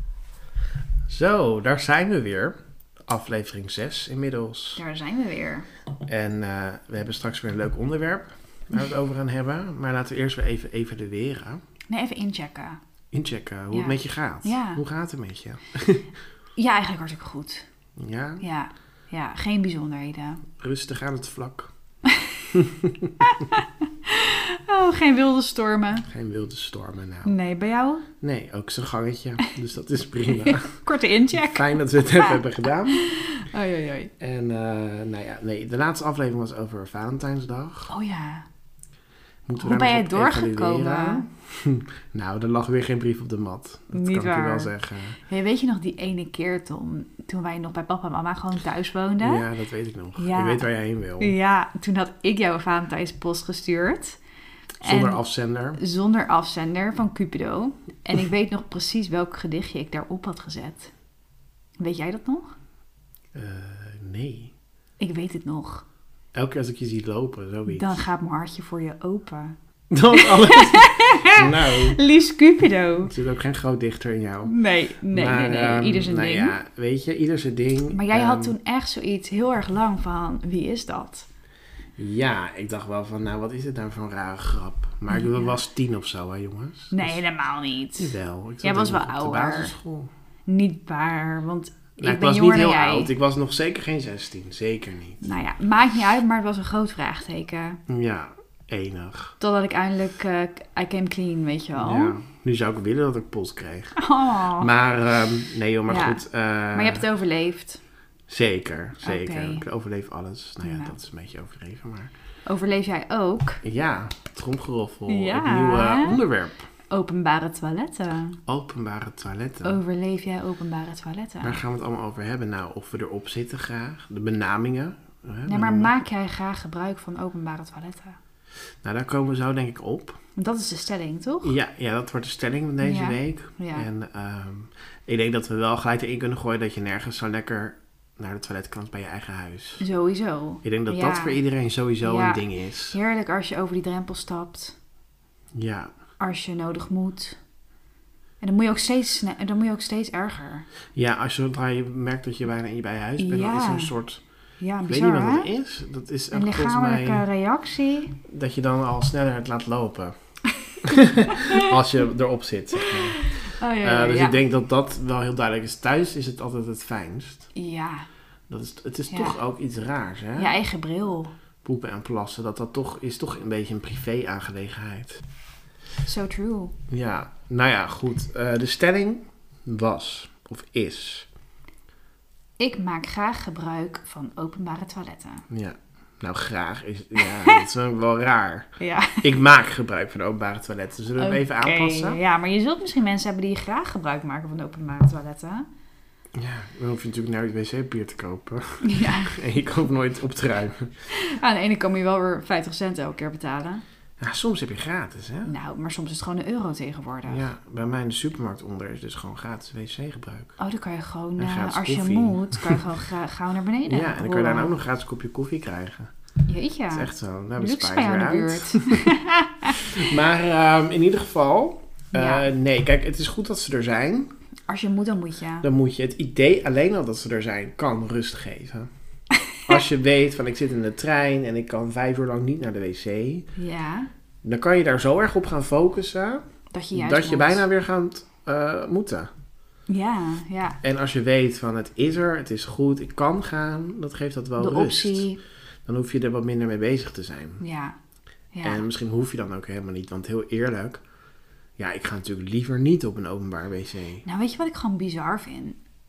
Zo, daar zijn we weer. Aflevering 6 inmiddels. Daar zijn we weer. En eh, we hebben straks weer een leuk onderwerp waar we het over gaan hebben. Maar laten we eerst weer even evalueren. Nee, even inchecken. Inchecken hoe Ja. het met je gaat. Ja. Hoe gaat het met je? Ja, eigenlijk hartstikke goed. Ja, Ja, ja geen bijzonderheden. rustig aan het vlak. Oh, geen wilde stormen. Geen wilde stormen nou. Nee, bij jou? Nee, ook zo'n gangetje. Dus dat is prima. Korte incheck. Fijn dat we het even hebben gedaan. Oei, oei, oei. En eh, nou ja, nee, de laatste aflevering was over Valentijnsdag. Oh ja. Moeten Hoe daar ben nog je op doorgekomen? evalueren? nou, er lag weer geen brief op de mat. Dat Niet kan ik je wel waar. zeggen. Hey, weet je nog die ene keer, Tom, toen wij nog bij papa en mama gewoon thuis woonden? Ja, dat weet ik nog. Ja. Je weet waar jij heen wil. Ja, toen had ik jou een Valentijnspost gestuurd. Zonder En- afzender. Zonder afzender van Cupido. En ik weet nog precies welk gedichtje ik daarop had gezet. Weet jij dat nog? Eh, nee. Ik weet het nog. Elke keer als ik je zie lopen, zoiets. Dan gaat mijn hartje voor je open. Dan alles. nou, Liefst Cupido. er zit ook geen groot dichter in jou. Nee, nee, Maar, nee, nee. ehm, Ieder zijn nou ding. Ja, weet je, ieder zijn ding. Maar jij had Ehm, toen echt zoiets heel erg lang van, wie is dat? Ja, ik dacht wel van, nou, wat is dit nou voor een rare grap? Maar ik Ja. was tien of zo, hè, jongens. Nee, Dus- helemaal niet. Jawel. Ik zat Jij was nog wel Op de ouder. basisschool. Niet waar, want Nou, ik ik ben was jonger niet dan heel jij. oud. Ik was nog zeker geen 16. Zeker niet. Nou ja, maakt niet uit, maar het was een groot vraagteken. Ja, enig. Totdat ik eindelijk, eh I came clean, weet je wel. Ja. Nu zou ik willen dat ik pot kreeg. Oh. Maar ehm, nee joh, maar Ja. goed. eh, Maar je hebt het overleefd. Zeker, zeker. Oké. Ik overleef alles. Nou ja, Nou. dat is een beetje overdreven, maar... Overleef jij ook Ja, tromgeroffel. Ja. Het nieuwe eh, onderwerp. openbare toiletten? Openbare toiletten. Oh, Overleef jij openbare toiletten? Waar gaan we het allemaal over hebben? Nou, of we erop zitten graag. De benamingen. hè, nee, maar benoemen. maak jij graag gebruik van openbare toiletten? Nou, daar komen we zo denk ik op. Want dat is de stelling, toch? Ja, ja, dat wordt de stelling van deze Ja. week. Ja. En ehm, ik denk dat we wel gelijk erin kunnen gooien dat je nergens zo lekker naar de toilet kan als bij je eigen huis. Sowieso. Ik denk dat Ja. dat voor iedereen sowieso Ja. een ding is. Heerlijk als je over die drempel stapt, Ja. als je nodig moet. En dan moet je ook steeds, sne- dan moet je ook steeds erger. Ja, als je, zodra je merkt dat je bijna in je bij je huis bent, dan Ja. is er een soort... Ja, Ik weet niet bizar wat hè? dat is. Dat is Een echt volgens mij lichamelijke reactie. dat je dan al sneller het laat lopen. als je erop zit. zeg maar. Oh, ja, Eh, ja, dus ja. ik denk dat dat wel heel duidelijk is. Thuis is het altijd het fijnst. ja. Dat is, het is Ja. toch ook iets raars, hè? je eigen bril. poepen en plassen, dat dat toch is toch een beetje een privé aangelegenheid. So true. Ja, nou ja, goed. Eh, de stelling was of is. Ik maak graag gebruik van openbare toiletten. Ja. Nou, graag is. Ja, dat is wel wel raar. Ja. Ik maak gebruik van openbare toiletten. Zullen we hem even Oké, aanpassen? Ja, maar je zult misschien mensen hebben die graag gebruik maken van de openbare toiletten. Ja, dan hoef je natuurlijk nooit wc-papier te kopen. Ja. en je koopt nooit op te ruimen. Aan de ene kan je wel weer 50 cent elke keer betalen. Ja, soms heb je gratis, hè? Nou, maar soms is het gewoon een euro tegenwoordig. Ja, bij mij in de supermarkt onder is dus gewoon gratis wc-gebruik. Oh, dan kan je gewoon, En eh, gratis als je koffie. moet, kan je gewoon gra- gauw naar beneden. Ja, en dan kan je daarna ook nog een gratis kopje koffie krijgen. Jeetje. Dat is echt zo. Nou, we Luxe spijzen bij jou in weer de uit. buurt. Maar ehm, in ieder geval, eh, Ja. nee, kijk, het is goed dat ze er zijn. Als je moet, dan moet je. Dan moet je het idee alleen al dat ze er zijn, kan rust geven. Als je weet van ik zit in de trein en ik kan vijf uur lang niet naar de wc, Ja, dan kan je daar zo erg op gaan focussen dat je juist dat je moet. bijna weer gaat eh, moeten. Ja, ja. En als je weet van het is er, het is goed, ik kan gaan, dat geeft dat wel de rust. optie. Dan hoef je er wat minder mee bezig te zijn. Ja. Ja. En misschien hoef je dan ook helemaal niet, want heel eerlijk, ja, ik ga natuurlijk liever niet op een openbaar wc. Nou, weet je wat ik gewoon bizar vind?